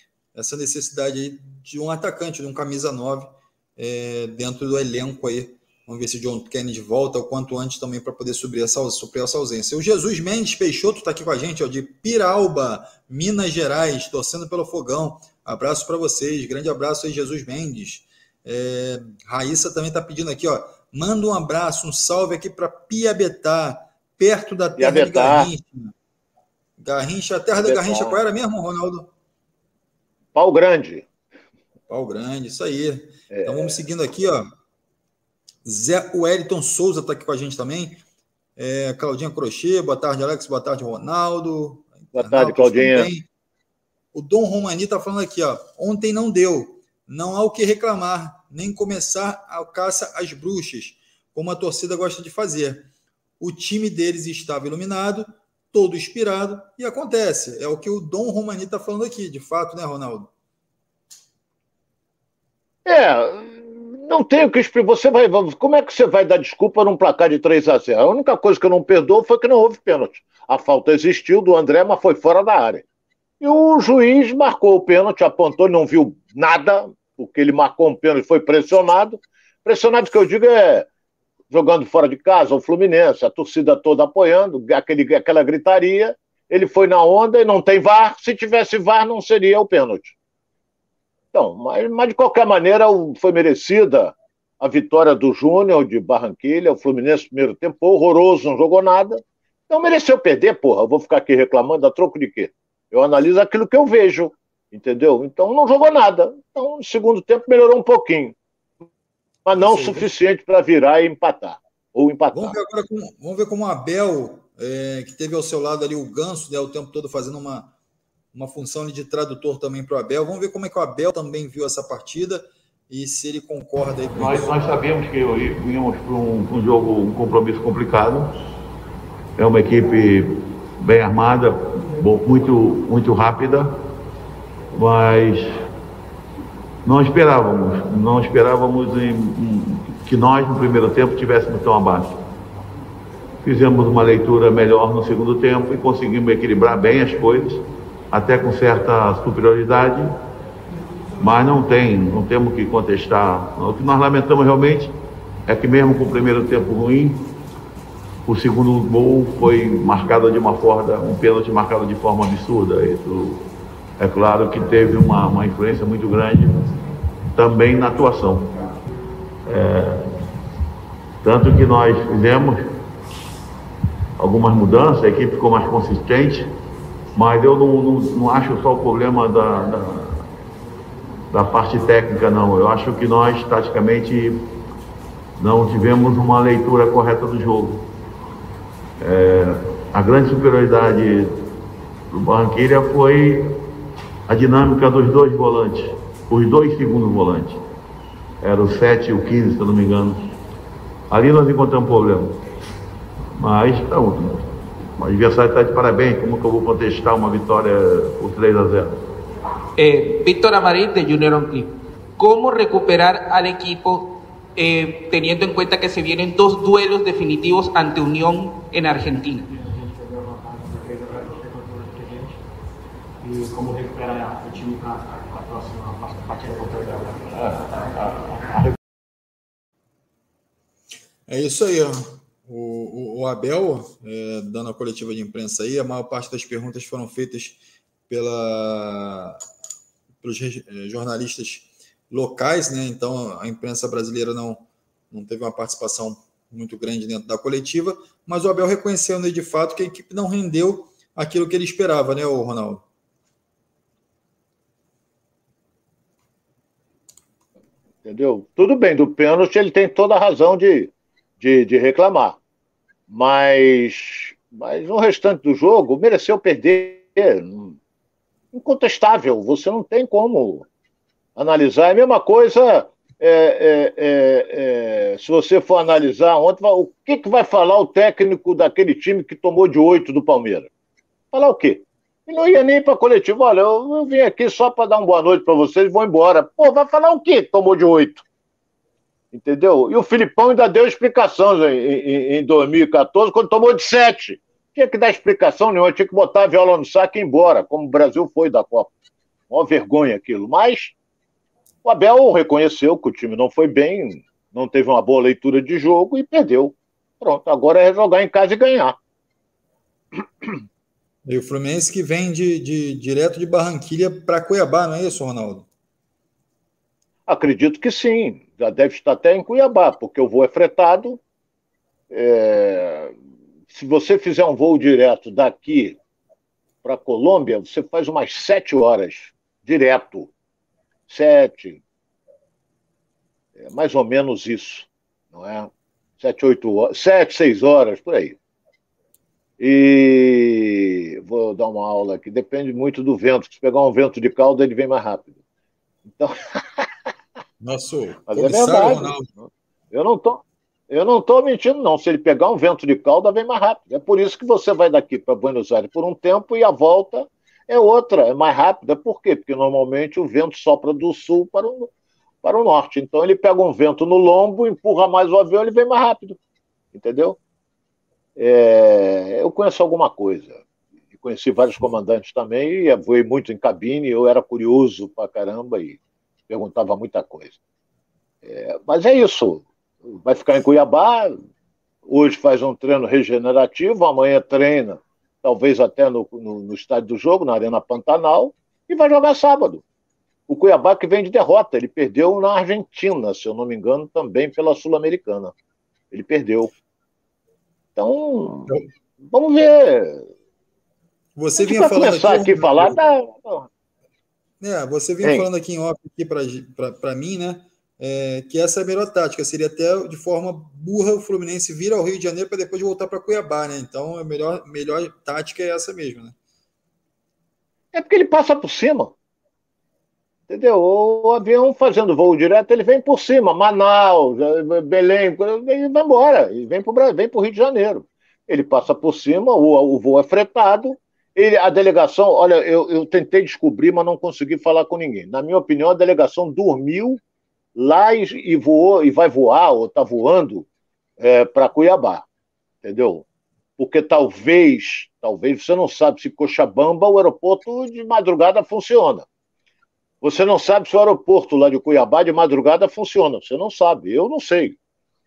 essa necessidade aí de um atacante, de um camisa 9 é, dentro do elenco aí. Vamos ver se o John Kennedy volta o quanto antes também para poder suprir essa, suprir essa ausência. O Jesus Mendes Peixoto está aqui com a gente, ó, de Piralba, Minas Gerais, torcendo pelo fogão. Abraço para vocês, grande abraço aí, Jesus Mendes. É, Raíssa também está pedindo aqui, ó. Manda um abraço, um salve aqui para Piabetá, perto da terra Piabetá. de Garrincha. Garrincha, a terra da Garrincha, qual era mesmo, Ronaldo? Pau Grande. Pau Grande, isso aí. É. Então vamos seguindo aqui, ó. Zé Wellington Souza está aqui com a gente também. É, Claudinha Crochê, boa tarde, Alex, boa tarde, Ronaldo. Boa tarde, Claudinha. Também. O Dom Romani está falando aqui, ó. Ontem não deu. Não há o que reclamar nem começar a caça às bruxas, como a torcida gosta de fazer. O time deles estava iluminado, todo inspirado, e acontece. É o que o Dom Romani está falando aqui, de fato, né, Ronaldo? É, não tenho que explicar. Você vai. Como é que você vai dar desculpa num placar de 3 a 0 A única coisa que eu não perdoo foi que não houve pênalti. A falta existiu do André, mas foi fora da área. E o juiz marcou o pênalti, apontou, não viu nada, porque ele marcou um pênalti foi pressionado. Pressionado que eu digo é jogando fora de casa, o Fluminense, a torcida toda apoiando, aquele, aquela gritaria. Ele foi na onda e não tem VAR. Se tivesse VAR, não seria o pênalti. Então, mas, mas de qualquer maneira, foi merecida a vitória do Júnior de Barranquilha. O Fluminense, primeiro tempo, horroroso, não jogou nada. Então mereceu perder, porra. Eu vou ficar aqui reclamando a troco de quê? Eu analiso aquilo que eu vejo. Entendeu? Então não jogou nada. Então, no segundo tempo melhorou um pouquinho. Mas não o suficiente para virar e empatar. Ou empatar. Vamos ver, agora como, vamos ver como o Abel, é, que teve ao seu lado ali o Ganso, né, o tempo todo fazendo uma, uma função de tradutor também para o Abel. Vamos ver como é que o Abel também viu essa partida e se ele concorda aí com nós, isso. Nós sabemos que íamos para um, um jogo, um compromisso complicado. É uma equipe bem armada, muito, muito rápida mas não esperávamos, não esperávamos em, em, que nós no primeiro tempo tivéssemos tão abaixo. Fizemos uma leitura melhor no segundo tempo e conseguimos equilibrar bem as coisas, até com certa superioridade, mas não tem, não temos que contestar. O que nós lamentamos realmente é que mesmo com o primeiro tempo ruim, o segundo gol foi marcado de uma forma, um pênalti marcado de forma absurda. Isso é claro que teve uma, uma influência muito grande também na atuação. É, tanto que nós fizemos algumas mudanças, a equipe ficou mais consistente, mas eu não, não, não acho só o problema da, da, da, parte técnica, não. Eu acho que nós, taticamente, não tivemos uma leitura correta do jogo. É, a grande superioridade do Barranquilha foi a dinâmica dos dois volantes, os dois segundos volantes. Era o 7 e o 15, se eu não me engano. Ali nós encontramos um problema. Mas, então, o adversário está de parabéns. Como que eu vou contestar uma vitória por 3 a 0? Eh, Víctor Amarín de Junior Onclip. ¿Cómo recuperar al equipo eh, teniendo en cuenta que se vienen dos duelos definitivos ante Unión en Argentina? Para a próxima partida contra o? É isso aí, ó. O, o, o Abel, é, dando a coletiva de imprensa aí, a maior parte das perguntas foram feitas pela, pelos é, jornalistas locais, né? Então a imprensa brasileira não, não teve uma participação muito grande dentro da coletiva, mas o Abel reconhecendo de fato que a equipe não rendeu aquilo que ele esperava, né, o Ronaldo? Entendeu? Tudo bem, do pênalti ele tem toda a razão de, de, de reclamar. Mas, mas no restante do jogo, mereceu perder. Incontestável, você não tem como analisar. É a mesma coisa é, é, é, é, se você for analisar ontem, o que, que vai falar o técnico daquele time que tomou de oito do Palmeiras? Falar o quê? Ele não ia nem para coletivo. Olha, eu, eu, vim aqui só para dar uma boa noite para vocês e vou embora. Pô, vai falar o quê? Tomou de oito. Entendeu? E o Filipão ainda deu explicação em, em, em 2014, quando tomou de sete. Tinha que dar explicação nenhuma, tinha que botar a viola no saco e ir embora, como o Brasil foi da Copa. Uma vergonha aquilo. Mas o Abel reconheceu que o time não foi bem, não teve uma boa leitura de jogo e perdeu. Pronto, agora é jogar em casa e ganhar. E o Fluminense que vem de, de direto de Barranquilha para Cuiabá, não é isso, Ronaldo? Acredito que sim. Já deve estar até em Cuiabá, porque o voo é fretado. É... Se você fizer um voo direto daqui para Colômbia, você faz umas sete horas direto sete, é mais ou menos isso, não é? Sete, oito horas, sete, seis horas, por aí. E vou dar uma aula aqui, depende muito do vento. Se pegar um vento de calda, ele vem mais rápido. Então. Nosso Mas é verdade. Ronaldo. Eu não tô, eu não estou mentindo, não. Se ele pegar um vento de calda, vem mais rápido. É por isso que você vai daqui para Buenos Aires por um tempo e a volta é outra, é mais rápida. Por quê? Porque normalmente o vento sopra do sul para o, para o norte. Então ele pega um vento no lombo, empurra mais o avião, ele vem mais rápido. Entendeu? É, eu conheço alguma coisa. Conheci vários comandantes também, e voei muito em cabine, eu era curioso pra caramba e perguntava muita coisa. É, mas é isso. Vai ficar em Cuiabá, hoje faz um treino regenerativo, amanhã treina talvez até no, no, no estádio do jogo, na Arena Pantanal, e vai jogar sábado. O Cuiabá que vem de derrota, ele perdeu na Argentina, se eu não me engano, também pela Sul-Americana. Ele perdeu. Então, vamos ver. Você vinha falando começar aqui, aqui falar, tá... É, você vinha falando aqui em off aqui para mim, né? é, que essa é a melhor tática. Seria até de forma burra o Fluminense vir ao Rio de Janeiro para depois voltar para Cuiabá, né? Então a melhor, melhor tática é essa mesmo, né? É porque ele passa por cima. Entendeu? O avião fazendo voo direto, ele vem por cima, Manaus, Belém, ele vai embora, e vem para o Rio de Janeiro. Ele passa por cima, o, o voo é fretado, ele, a delegação, olha, eu, eu tentei descobrir, mas não consegui falar com ninguém. Na minha opinião, a delegação dormiu lá e, e voou e vai voar ou está voando é, para Cuiabá, entendeu? Porque talvez, talvez você não sabe se Cochabamba o aeroporto de madrugada funciona. Você não sabe se o aeroporto lá de Cuiabá de madrugada funciona. Você não sabe, eu não sei,